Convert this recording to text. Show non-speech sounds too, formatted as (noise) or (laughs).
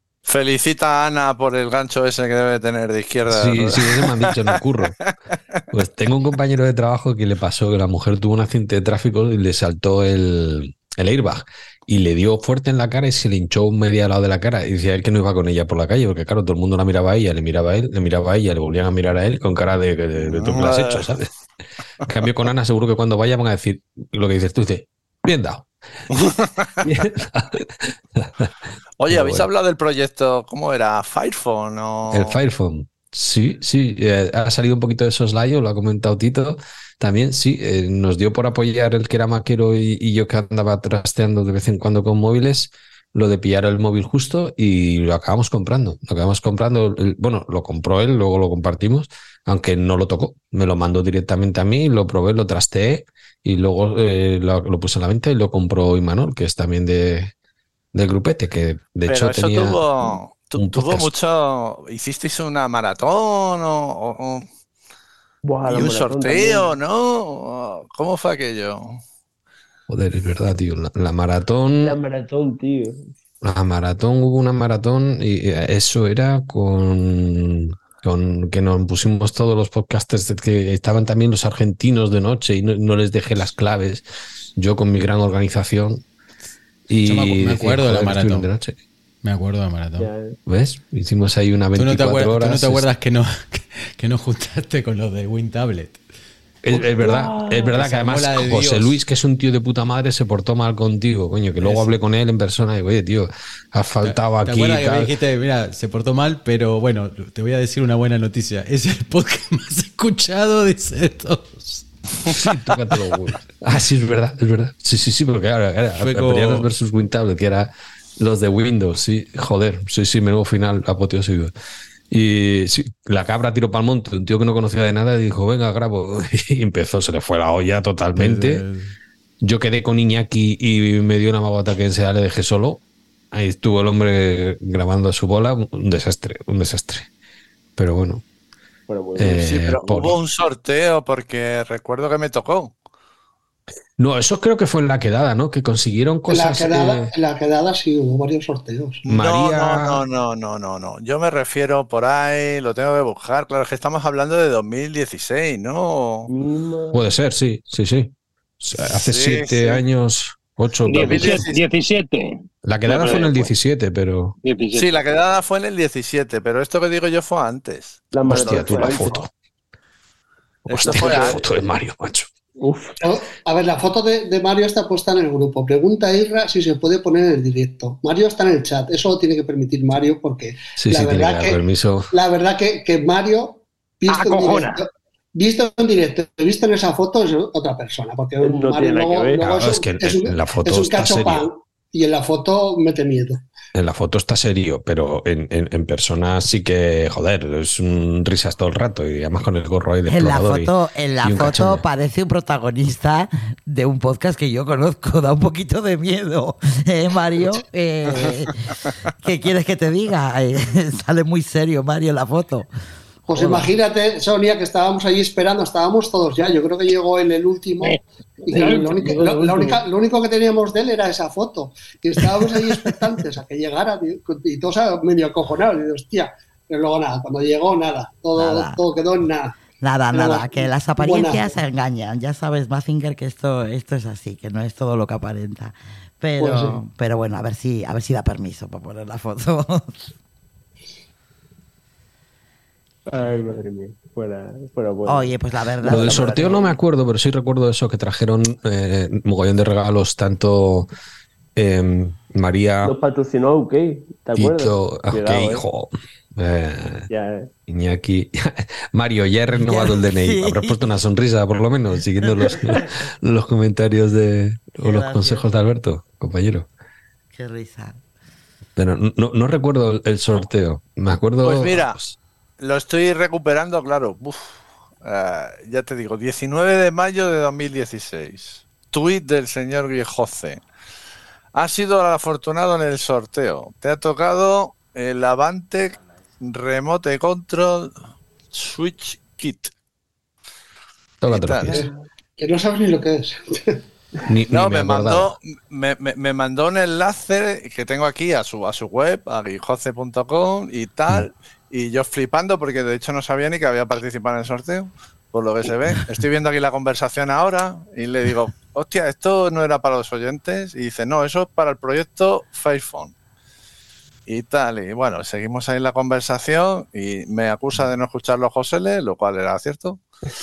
Felicita a Ana por el gancho ese que debe tener de izquierda. Sí, sí, eso me han dicho en el curro. Pues tengo un compañero de trabajo que le pasó que la mujer tuvo un accidente de tráfico y le saltó el, el airbag y le dio fuerte en la cara y se le hinchó un media lado de la cara. Y decía él que no iba con ella por la calle, porque claro, todo el mundo la miraba a ella, le miraba a él, le miraba a ella, le volvían a mirar a él con cara de, de, de, tú me lo has hecho, ¿sabes? (laughs) En cambio, con Ana seguro que cuando vaya van a decir lo que dices tú, dice, bien dado. (laughs) Oye, ¿habéis bueno. hablado del proyecto? ¿Cómo era? ¿Firephone o...? El Firephone. Sí, sí, eh, ha salido un poquito de soslayo, lo ha comentado Tito. También, sí, eh, nos dio por apoyar el que era maquero y, y yo que andaba trasteando de vez en cuando con móviles, lo de pillar el móvil justo y lo acabamos comprando. Lo acabamos comprando, bueno, lo compró él, luego lo compartimos, aunque no lo tocó. Me lo mandó directamente a mí, lo probé, lo trasteé y luego eh, lo, lo puse a la venta y lo compró Imanol, que es también de, del grupete, que de Pero hecho eso tenía tuvo, tu- tuvo mucho... ¿Hicisteis una maratón o, o- o- Buah, la y un maratón sorteo, también. no? ¿Cómo fue aquello? Joder, es verdad, tío. La, la maratón. La maratón, tío. La maratón, hubo una maratón y eso era con, con que nos pusimos todos los podcasters que estaban también los argentinos de noche y no, no les dejé las claves. Yo con mi gran organización. Y Yo me, acu- me decía, acuerdo de la "Joder, estuvieron maratón. de noche. Me acuerdo de la maratón. ¿Ves? Hicimos ahí una ¿Tú no, te 24 acuerdas, tú horas. no te acuerdas que no, (laughs) que no juntaste con los de WinTablet? Es, es verdad, es verdad Esa que además José Dios. Luis, que es un tío de puta madre, se portó mal contigo, coño, que luego hablé con él en persona y digo, oye, tío, has faltado ¿Te aquí. acuerdas que me tal". dijiste, mira, se portó mal, pero bueno, te voy a decir una buena noticia. Es el podcast (laughs) más escuchado de todos. Sí, tócate los huevos. Ah, sí, es verdad, es verdad. Sí, sí, sí, porque ahora era versus WinTablet, que era los de Windows, sí, joder, sí, sí, menudo final apoteósico. Y sí, la cabra tiró para el monte, un tío que no conocía de nada y dijo, venga, grabo. (laughs) Y empezó, se le fue la olla totalmente. Yo quedé con Iñaki y me dio una magota que enseguida le dejé solo. Ahí estuvo el hombre grabando a su bola, un desastre, un desastre. Pero bueno. Eh, sí, pero pobre. hubo un sorteo porque recuerdo que me tocó. No, eso creo que fue en la quedada, ¿no? Que consiguieron En la, cosas. quedada, eh, en la quedada sí hubo varios sorteos. María- No, no, no, no, no, no. Yo me refiero por ahí, lo tengo que buscar. Claro, es que estamos hablando de 2016, ¿no? Puede ser, sí, sí, sí. Hace Sí, siete sí. años, ocho. 17. 17. La quedada No, fue en el pero- 17, pero. 17. Sí, la quedada fue en el 17, pero esto que digo yo fue antes. Hostia, tú la foto. Hostia, fue la foto de Mario, macho. Pero, A ver, la foto de, de Mario está puesta en el grupo. Pregunta a Irra si se puede poner en el directo. Mario está en el chat. Eso lo tiene que permitir Mario porque Sí, la, sí, verdad que, permiso. la verdad que, que Mario, visto en, directo, visto en directo, visto en esa foto, es otra persona. Porque No Mario tiene nada que luego, Claro, es que un- en la foto es un está cachopán serio. y en la foto mete miedo. En la foto está serio, pero en, en, en persona sí que, joder, es un risas todo el rato y además con el gorro ahí de En la y- foto, en la foto parece un protagonista de un podcast que yo conozco, da un poquito de miedo. (laughs) ¿Eh, Mario? Eh, ¿Qué quieres que te diga? (laughs) Eh, sale muy serio Mario en la foto. Pues Hola. imagínate, Sonia, que estábamos allí esperando, estábamos todos ya. Yo creo que llegó él el último. Y que lo, único, lo- única- lo que teníamos de él era esa foto. Y estábamos allí expectantes a que llegara y todos medio acojonados. Y digo, hostia, pero luego nada, cuando llegó, nada. Todo, Nada. todo quedó en nada. Nada, nada, que las apariencias se engañan. Ya sabes, Mazinger, que esto, esto es así, que no es todo lo que aparenta. Pero, Pues sí. pero bueno, a ver si, a ver si da permiso para poner la foto. (laughs) Ay, madre mía. Fuera, fuera bueno. Oye, pues la verdad. Lo del sorteo no me acuerdo, pero sí recuerdo eso, que trajeron eh, mogollón de regalos, tanto eh, María Nos patrocinó OK, ¿te acuerdas? yo, ah, Cuidado, ok, eh. hijo, eh, Ya, eh. Iñaki, (laughs) Mario, ya he renovado el DNI. (laughs) Sí. Habrás puesto una sonrisa, por lo menos, siguiendo los, (laughs) los comentarios de, o los consejos de Alberto, compañero. Qué risa. Pero no, no recuerdo el, el sorteo. Me acuerdo. Pues mira, lo estoy recuperando, claro. Uf, eh, ya te digo, 19 de mayo de 2016. Tweet del señor Guijoce. Ha sido el afortunado en el sorteo. Te ha tocado el Avante Remote Control Switch Kit. Toca ¿Qué tal? tropias. Que no sabes ni lo que es. (laughs) Ni, ni No, me mandó, me, me- me mandó un enlace que tengo aquí a su, a su web, a guijoce.com y tal. Y yo flipando porque de hecho no sabía ni que había participado en el sorteo, por lo que se ve. Estoy viendo aquí la conversación ahora y le digo, hostia, esto no era para los oyentes. Y dice, no, eso es para el proyecto Facephone. Y tal, y bueno, seguimos ahí en la conversación y me acusa de no escuchar los Joseles, lo cual era cierto.